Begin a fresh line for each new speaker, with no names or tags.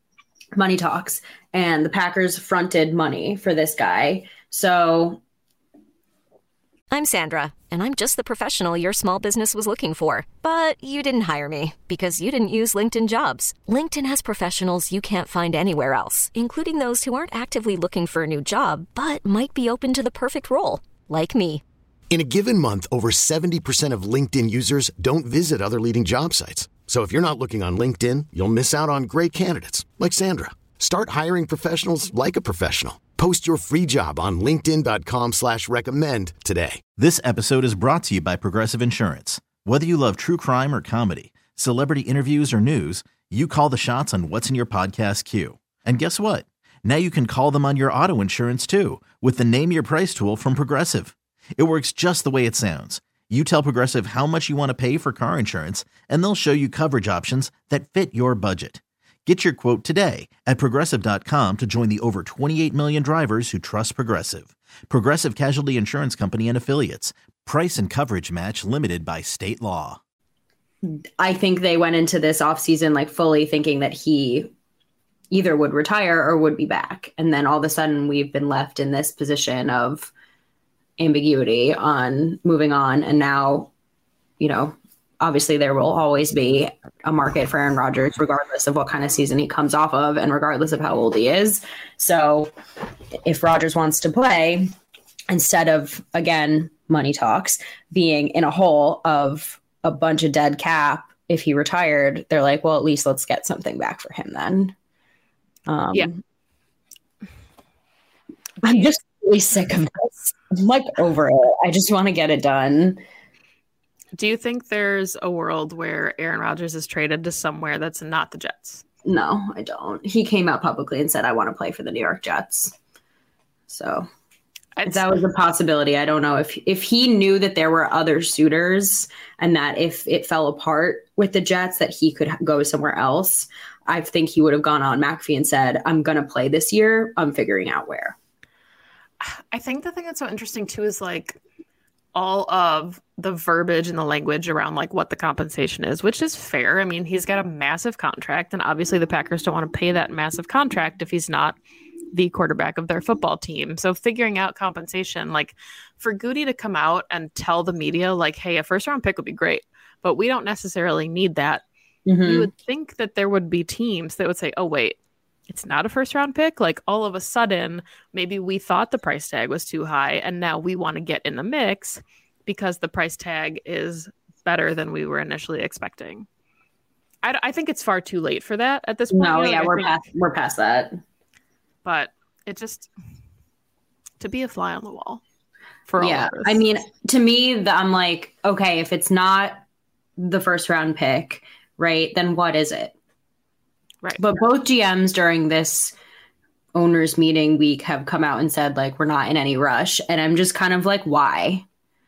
Money talks, and the Packers fronted money for this guy, so
I'm Sandra, and I'm just the professional your small business was looking for. But you didn't hire me because you didn't use LinkedIn jobs. LinkedIn has professionals you can't find anywhere else, including those who aren't actively looking for a new job but might be open to the perfect role, like me.
In a given month, over 70% of LinkedIn users don't visit other leading job sites. So if you're not looking on LinkedIn, you'll miss out on great candidates like Sandra. Start hiring professionals like a professional. Post your free job on LinkedIn.com slash recommend today.
This episode is brought to you by Progressive Insurance. Whether you love true crime or comedy, celebrity interviews or news, you call the shots on what's in your podcast queue. And guess what? Now you can call them on your auto insurance too with the Name Your Price tool from Progressive. It works just the way it sounds. You tell Progressive how much you want to pay for car insurance, and they'll show you coverage options that fit your budget. Get your quote today at progressive.com to join the over 28 million drivers who trust Progressive. Progressive Casualty Insurance Company and Affiliates. Price and coverage match limited by state law.
I think they went into this offseason like fully thinking that he either would retire or would be back. And then all of a sudden we've been left in this position of ambiguity on moving on. And now, you know, obviously there will always be a market for Aaron Rodgers, regardless of what kind of season he comes off of and regardless of how old he is. So if Rodgers wants to play, instead of again, money talks, being in a hole of a bunch of dead cap, if he retired, they're like, well, at least let's get something back for him then. Um,
yeah.
I'm just really sick of this. I'm like over it. I just want to get it done.
Do you think there's a world where Aaron Rodgers is traded to somewhere that's not the Jets?
No, I don't. He came out publicly and said, I want to play for the New York Jets. So if that was a possibility. I don't know if if he knew that there were other suitors and that if it fell apart with the Jets that he could go somewhere else. I think he would have gone on McAfee and said, "I'm going to play this year. I'm figuring out where."
I think the thing that's so interesting too is like all of the verbiage and the language around like what the compensation is, which is fair. I mean, he's got a massive contract, and obviously the Packers don't want to pay that massive contract if he's not the quarterback of their football team. So figuring out compensation, like for Goody to come out and tell the media, like, hey, a first round pick would be great, but we don't necessarily need that. Mm-hmm. You would think that there would be teams that would say, oh, wait, it's not a first round pick. Like all of a sudden, maybe we thought the price tag was too high, and now we want to get in the mix because the price tag is better than we were initially expecting. I, I think it's far too late for that at this point.
No, yeah, we're think, past we're past that.
But it just to be a fly on the wall for
yeah. I mean, to me, the, I'm like, okay, if it's not the first round pick, right? Then what is it?
Right.
But both GMs during this owners meeting week have come out and said like we're not in any rush and I'm just kind of like why?